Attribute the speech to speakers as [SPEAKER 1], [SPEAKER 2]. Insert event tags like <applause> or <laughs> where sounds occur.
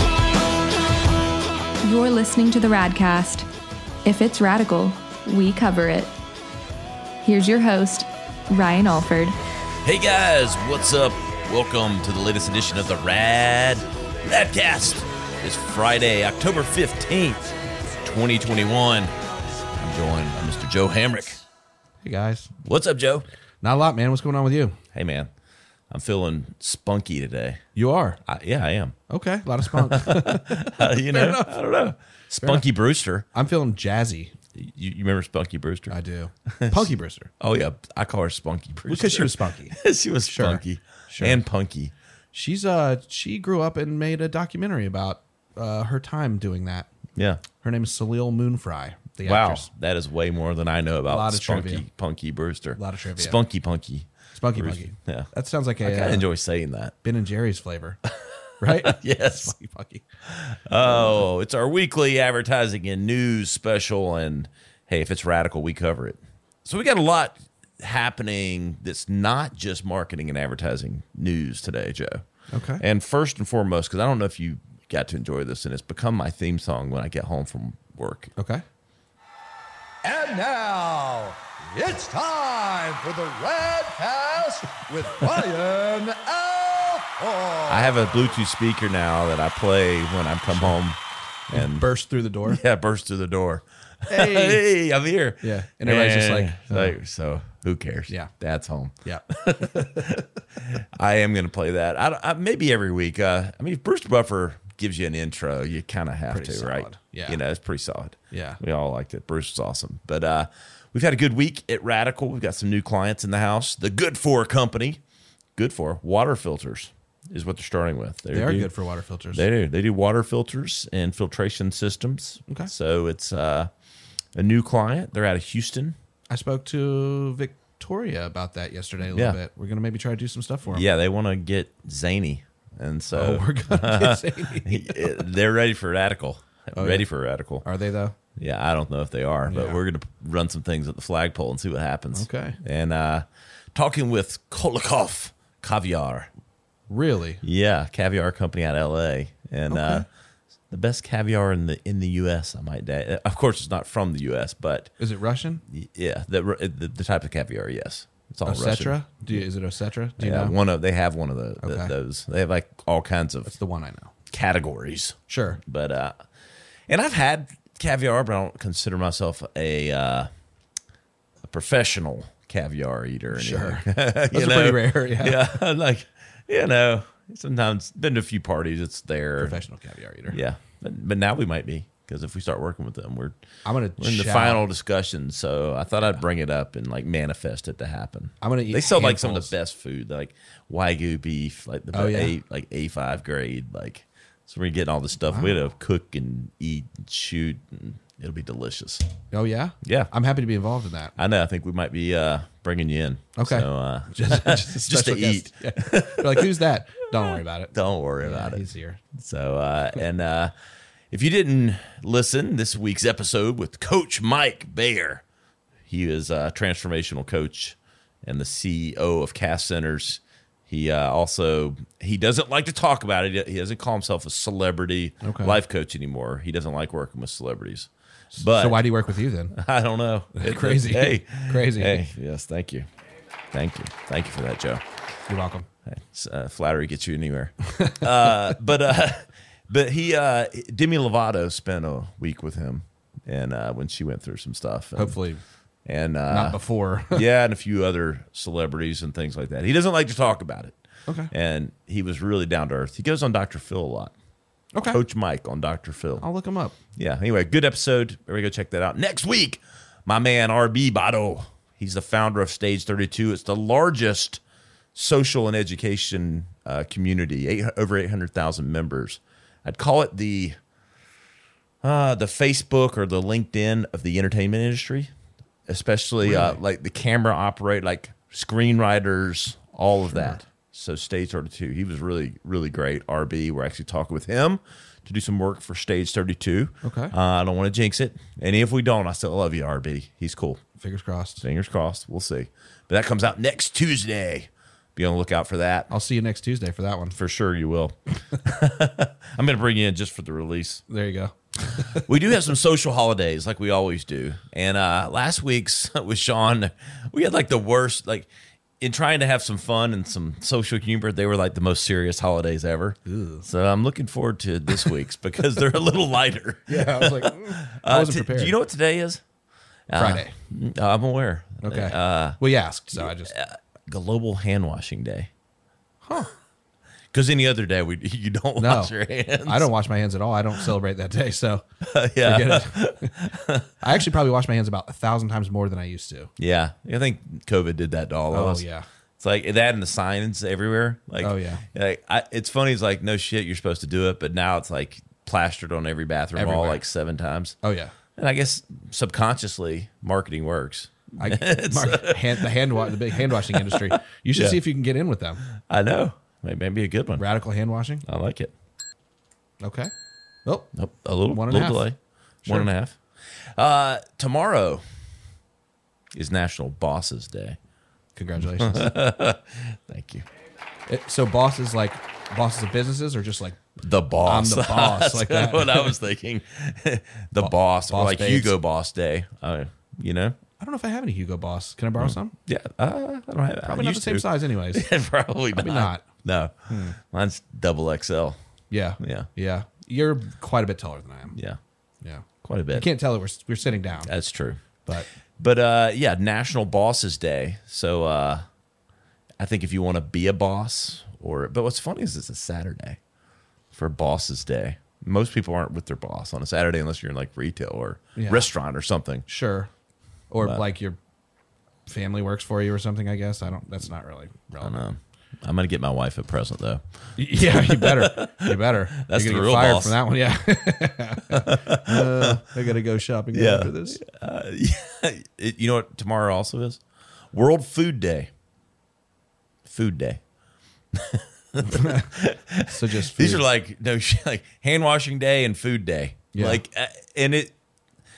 [SPEAKER 1] You're listening to the Radcast. If it's radical, we cover it. Here's your host, Ryan Alford.
[SPEAKER 2] Hey guys, what's up? Welcome to the latest edition of the Rad Radcast. It's Friday, October 15th, 2021. I'm joined by Mr. Joe Hamrick.
[SPEAKER 3] Hey guys,
[SPEAKER 2] What's up, Joe?
[SPEAKER 3] not a lot, man. What's going on with you?
[SPEAKER 2] Hey man, I'm feeling spunky today.
[SPEAKER 3] You are
[SPEAKER 2] I, yeah, I am.
[SPEAKER 3] okay. A lot of spunk.
[SPEAKER 2] <laughs> Uh, you know, I don't know. Spunky Brewster.
[SPEAKER 3] I'm feeling jazzy.
[SPEAKER 2] You, you remember Spunky Brewster? <laughs>
[SPEAKER 3] I do. Punky Brewster
[SPEAKER 2] oh yeah, I call her Spunky Brewster
[SPEAKER 3] because she was spunky.
[SPEAKER 2] <laughs> she was spunky
[SPEAKER 3] Sure.
[SPEAKER 2] and punky.
[SPEAKER 3] She's uh she grew up and made a documentary about uh, her time doing that.
[SPEAKER 2] Yeah.
[SPEAKER 3] Her name is Salil Moonfry. The
[SPEAKER 2] Wow,
[SPEAKER 3] actress.
[SPEAKER 2] that is way more than I know about
[SPEAKER 3] Lot of
[SPEAKER 2] Spunky
[SPEAKER 3] trivia.
[SPEAKER 2] Punky Brewster. A
[SPEAKER 3] Lot of trivia.
[SPEAKER 2] Spunky Punky.
[SPEAKER 3] Spunky
[SPEAKER 2] Brewster.
[SPEAKER 3] Punky.
[SPEAKER 2] Yeah.
[SPEAKER 3] That sounds like a
[SPEAKER 2] I
[SPEAKER 3] uh,
[SPEAKER 2] enjoy saying
[SPEAKER 3] <laughs>
[SPEAKER 2] that.
[SPEAKER 3] Ben and Jerry's
[SPEAKER 2] <laughs>
[SPEAKER 3] flavor, right?
[SPEAKER 2] Yes.
[SPEAKER 3] Spunky Punky.
[SPEAKER 2] Oh, it's our weekly advertising and news special. And hey, if it's radical, we cover it. So we got a lot happening that's not just marketing and advertising news today, Joe.
[SPEAKER 3] Okay.
[SPEAKER 2] And first and foremost, because I don't know if you got to enjoy this, and it's become my theme song when I get home from work.
[SPEAKER 3] Okay.
[SPEAKER 4] And now it's time for the Red Cast with Ryan Alford.
[SPEAKER 2] I have a Bluetooth speaker now that I play when I come home and
[SPEAKER 3] Burst through the door.
[SPEAKER 2] yeah, burst through the door. <laughs>
[SPEAKER 3] Hey.
[SPEAKER 2] Hey, I'm here.
[SPEAKER 3] Yeah, and everybody's just
[SPEAKER 2] Hey.
[SPEAKER 3] like,
[SPEAKER 2] like, so who cares?
[SPEAKER 3] Yeah.
[SPEAKER 2] that's home.
[SPEAKER 3] <laughs>
[SPEAKER 2] <laughs>
[SPEAKER 3] Yeah.
[SPEAKER 2] I am going to play that. I, don't- I, maybe every week. Uh, I mean, if Bruce Buffer gives you an intro, you kind of have
[SPEAKER 3] Pretty
[SPEAKER 2] to,
[SPEAKER 3] solid.
[SPEAKER 2] right?
[SPEAKER 3] Yeah.
[SPEAKER 2] you know, it's pretty solid.
[SPEAKER 3] Yeah.
[SPEAKER 2] we all liked it. Bruce was awesome, but uh, we've had a good week at Radical. We've got some new clients in the house. The Good For Company, Good For water filters is what they're starting with.
[SPEAKER 3] They are good for water filters.
[SPEAKER 2] They do. They do water filters and filtration systems.
[SPEAKER 3] Okay.
[SPEAKER 2] So it's uh, a new client. They're out of Houston.
[SPEAKER 3] I spoke to Victoria about that yesterday a little
[SPEAKER 2] Yeah.
[SPEAKER 3] bit. We're gonna maybe try to do some stuff for them.
[SPEAKER 2] Yeah, they want to get zany, and so
[SPEAKER 3] <laughs>
[SPEAKER 2] <laughs>
[SPEAKER 3] Oh,
[SPEAKER 2] uh,
[SPEAKER 3] We're gonna get zany.
[SPEAKER 2] they're ready for radical. ready for radical.
[SPEAKER 3] Are they though?
[SPEAKER 2] Yeah, I don't know if they are, but
[SPEAKER 3] Oh, Yeah.
[SPEAKER 2] we're going to run some things at the flagpole and see what happens.
[SPEAKER 3] Okay.
[SPEAKER 2] And uh, talking with Kolakov Caviar.
[SPEAKER 3] Really?
[SPEAKER 2] Yeah, caviar company out of L.A. and uh, the best caviar in the in the U.S. I might add. Of course, it's not from the U.S., but
[SPEAKER 3] Is it Russian?
[SPEAKER 2] Yeah, the uh, the, the type of caviar. Yes, it's all Oh, Russian.
[SPEAKER 3] Osetra? Do you, is it Osetra? Do you
[SPEAKER 2] Yeah,
[SPEAKER 3] know?
[SPEAKER 2] one of they have one of the, the-
[SPEAKER 3] Okay.
[SPEAKER 2] those. They have like all kinds of
[SPEAKER 3] It's the one I know.
[SPEAKER 2] categories.
[SPEAKER 3] Sure.
[SPEAKER 2] But uh, and I've had caviar, but I don't consider myself a uh, a professional caviar eater. or
[SPEAKER 3] Sure.
[SPEAKER 2] anything. <laughs>
[SPEAKER 3] Those
[SPEAKER 2] You
[SPEAKER 3] are
[SPEAKER 2] know?
[SPEAKER 3] pretty rare. Yeah.
[SPEAKER 2] Yeah, <laughs> like you know, sometimes been to a few parties. It's there.
[SPEAKER 3] Professional caviar eater.
[SPEAKER 2] Yeah, but but now we might be because if we start working with them, we're
[SPEAKER 3] I'm gonna
[SPEAKER 2] we're in the
[SPEAKER 3] shout-
[SPEAKER 2] final discussion. So I thought I'd bring it up and like manifest it to happen.
[SPEAKER 3] I'm gonna eat
[SPEAKER 2] They sell like some of
[SPEAKER 3] handfuls.
[SPEAKER 2] the best food, like wagyu beef, like the
[SPEAKER 3] Oh, yeah.
[SPEAKER 2] A, like A five grade, like so we're getting all this stuff. We're gonna cook and eat and shoot, and it'll be delicious.
[SPEAKER 3] Oh yeah.
[SPEAKER 2] Yeah.
[SPEAKER 3] I'm happy to be involved in that.
[SPEAKER 2] I know. I think we might be uh, bringing you in.
[SPEAKER 3] Okay.
[SPEAKER 2] so uh,
[SPEAKER 3] <laughs>
[SPEAKER 2] <laughs>
[SPEAKER 3] Just,
[SPEAKER 2] Just
[SPEAKER 3] just,
[SPEAKER 2] to
[SPEAKER 3] eat. They're like, who's that? Don't worry about it.
[SPEAKER 2] don't worry
[SPEAKER 3] Yeah,
[SPEAKER 2] about it.
[SPEAKER 3] He's here.
[SPEAKER 2] So, uh, and uh, if you didn't listen, this week's episode with Coach Mike Bayer. He is a transformational coach and the CEO of Cast Centers. He uh, also he doesn't like to talk about it. He doesn't call himself a celebrity
[SPEAKER 3] Okay.
[SPEAKER 2] life coach anymore. He doesn't like working with celebrities. But
[SPEAKER 3] so why do you work with you then?
[SPEAKER 2] I don't
[SPEAKER 3] <laughs>
[SPEAKER 2] know.
[SPEAKER 3] Crazy.
[SPEAKER 2] Hey,
[SPEAKER 3] Crazy.
[SPEAKER 2] Hey, yes, thank you, thank you, thank you for that, Joe.
[SPEAKER 3] You're welcome.
[SPEAKER 2] It's, uh, flattery gets you anywhere. <laughs> uh, but uh, but he uh, Demi Lovato spent a week with him and uh, when she went through some stuff. And,
[SPEAKER 3] Hopefully,
[SPEAKER 2] and uh,
[SPEAKER 3] not before. <laughs>
[SPEAKER 2] <laughs> yeah, and a few other celebrities and things like that. He doesn't like to talk about it.
[SPEAKER 3] Okay.
[SPEAKER 2] And he was really down to earth. He goes on Dr. Phil a lot.
[SPEAKER 3] okay.
[SPEAKER 2] Coach Mike on Dr. Phil.
[SPEAKER 3] I'll look him up.
[SPEAKER 2] Yeah. Anyway, good episode. Everybody go check that out. Next week, my man RB Bado. He's the founder of Stage 32. It's the largest social and education uh, community, eight, over 800,000 members. I'd call it the uh, the Facebook or the LinkedIn of the entertainment industry, especially uh, like the camera operate, like screenwriters, all of that. So Stage 32, he was really, really great. RB, we're actually talking with him to do some work for Stage 32.
[SPEAKER 3] Okay.
[SPEAKER 2] Uh, I don't want to jinx it. And if we don't, I still love you, RB. He's cool.
[SPEAKER 3] Fingers crossed.
[SPEAKER 2] Fingers crossed. We'll see. But that comes out next Tuesday. Be on the lookout for that.
[SPEAKER 3] I'll see you next Tuesday for that one.
[SPEAKER 2] For sure you will. <laughs> I'm going to bring you in just for the release.
[SPEAKER 3] There you go.
[SPEAKER 2] we do have some social holidays like we always do. And uh last week's <laughs> with Sean, we had like the worst like in trying to have some fun and some social humor, they were like the most serious holidays ever. So I'm looking forward to this week's
[SPEAKER 3] <laughs>
[SPEAKER 2] because they're a little lighter.
[SPEAKER 3] Yeah, I was like, <laughs> mm, I
[SPEAKER 2] Uh,
[SPEAKER 3] wasn't
[SPEAKER 2] t-
[SPEAKER 3] prepared.
[SPEAKER 2] Do you know what today is? Uh,
[SPEAKER 3] Friday.
[SPEAKER 2] I'm aware.
[SPEAKER 3] Okay.
[SPEAKER 2] Uh,
[SPEAKER 3] well, you asked, so I
[SPEAKER 2] <laughs>
[SPEAKER 3] just
[SPEAKER 2] global hand washing day. Huh. Because any other day we <laughs> you don't
[SPEAKER 3] No.
[SPEAKER 2] wash your hands.
[SPEAKER 3] I don't wash my hands at all. I don't celebrate that day, so
[SPEAKER 2] <laughs> yeah.
[SPEAKER 3] forget it. I actually probably wash my hands about a thousand times more than I used to.
[SPEAKER 2] <laughs> Yeah, I think COVID did that to all of
[SPEAKER 3] Oh,
[SPEAKER 2] us.
[SPEAKER 3] yeah.
[SPEAKER 2] it's like that and the signs everywhere. Like,
[SPEAKER 3] Oh, yeah.
[SPEAKER 2] like I, it's funny. It's like no shit, you're supposed to do it, but now it's like plastered on every bathroom wall
[SPEAKER 3] Everywhere.
[SPEAKER 2] like seven times.
[SPEAKER 3] Oh yeah,
[SPEAKER 2] And I guess subconsciously, marketing works. <laughs>
[SPEAKER 3] I, Mark, hand, the hand wa- the big hand washing industry. You should
[SPEAKER 2] uh, Yeah.
[SPEAKER 3] see if you can get in with them.
[SPEAKER 2] I know, maybe, maybe a good one.
[SPEAKER 3] Radical hand washing.
[SPEAKER 2] I like it.
[SPEAKER 3] Okay. Oh,
[SPEAKER 2] Nope, a little,
[SPEAKER 3] One and a
[SPEAKER 2] little
[SPEAKER 3] half.
[SPEAKER 2] delay.
[SPEAKER 3] Sure.
[SPEAKER 2] One and a half. Uh, tomorrow is National Bosses Day.
[SPEAKER 3] congratulations.
[SPEAKER 2] <laughs> Thank you.
[SPEAKER 3] It- so bosses like bosses of businesses or just like
[SPEAKER 2] The boss.
[SPEAKER 3] I'm the
[SPEAKER 2] <laughs>
[SPEAKER 3] boss,
[SPEAKER 2] That's
[SPEAKER 3] like that.
[SPEAKER 2] what I was thinking. <laughs> the boss, or
[SPEAKER 3] boss
[SPEAKER 2] like
[SPEAKER 3] babes.
[SPEAKER 2] Hugo Boss Day. Uh, you know?
[SPEAKER 3] I don't know if I have any Hugo Boss. Can I
[SPEAKER 2] Hmm.
[SPEAKER 3] borrow some?
[SPEAKER 2] Yeah. Uh, I don't have.
[SPEAKER 3] Probably not the same
[SPEAKER 2] <laughs>
[SPEAKER 3] size, anyways.
[SPEAKER 2] size. Probably, not.
[SPEAKER 3] not. Hmm.
[SPEAKER 2] No, mine's double XL.
[SPEAKER 3] Yeah.
[SPEAKER 2] Yeah.
[SPEAKER 3] Yeah. You're quite a bit taller than I am.
[SPEAKER 2] Yeah,
[SPEAKER 3] Yeah.
[SPEAKER 2] quite a
[SPEAKER 3] I
[SPEAKER 2] bit.
[SPEAKER 3] can't tell that we're we're sitting down,
[SPEAKER 2] That's true.
[SPEAKER 3] but
[SPEAKER 2] But uh, yeah, National Bosses Day. So uh, I think if you want to be a boss, or but what's funny is it's a Saturday for Bosses Day. Most people aren't with their boss on a Saturday unless you're in like retail or
[SPEAKER 3] Yeah.
[SPEAKER 2] restaurant or something.
[SPEAKER 3] sure. Or
[SPEAKER 2] But-
[SPEAKER 3] like your family works for you or something. I guess I don't. That's not really
[SPEAKER 2] I
[SPEAKER 3] relevant.
[SPEAKER 2] know. Um, I'm gonna get my wife a present though.
[SPEAKER 3] <laughs> Yeah, you better. You
[SPEAKER 2] <laughs>
[SPEAKER 3] better.
[SPEAKER 2] That's
[SPEAKER 3] You're
[SPEAKER 2] the
[SPEAKER 3] gonna get
[SPEAKER 2] real
[SPEAKER 3] fired
[SPEAKER 2] boss.
[SPEAKER 3] from that one. Yeah.
[SPEAKER 2] <laughs>
[SPEAKER 3] <laughs> uh, I gotta go shopping after this.
[SPEAKER 2] Uh, <laughs> yeah. It- you know what tomorrow also is? World Food Day. Food Day.
[SPEAKER 3] So just
[SPEAKER 2] These
[SPEAKER 3] food.
[SPEAKER 2] are like no <laughs> shit, like hand washing day and food day.
[SPEAKER 3] Yeah.
[SPEAKER 2] Like uh, and it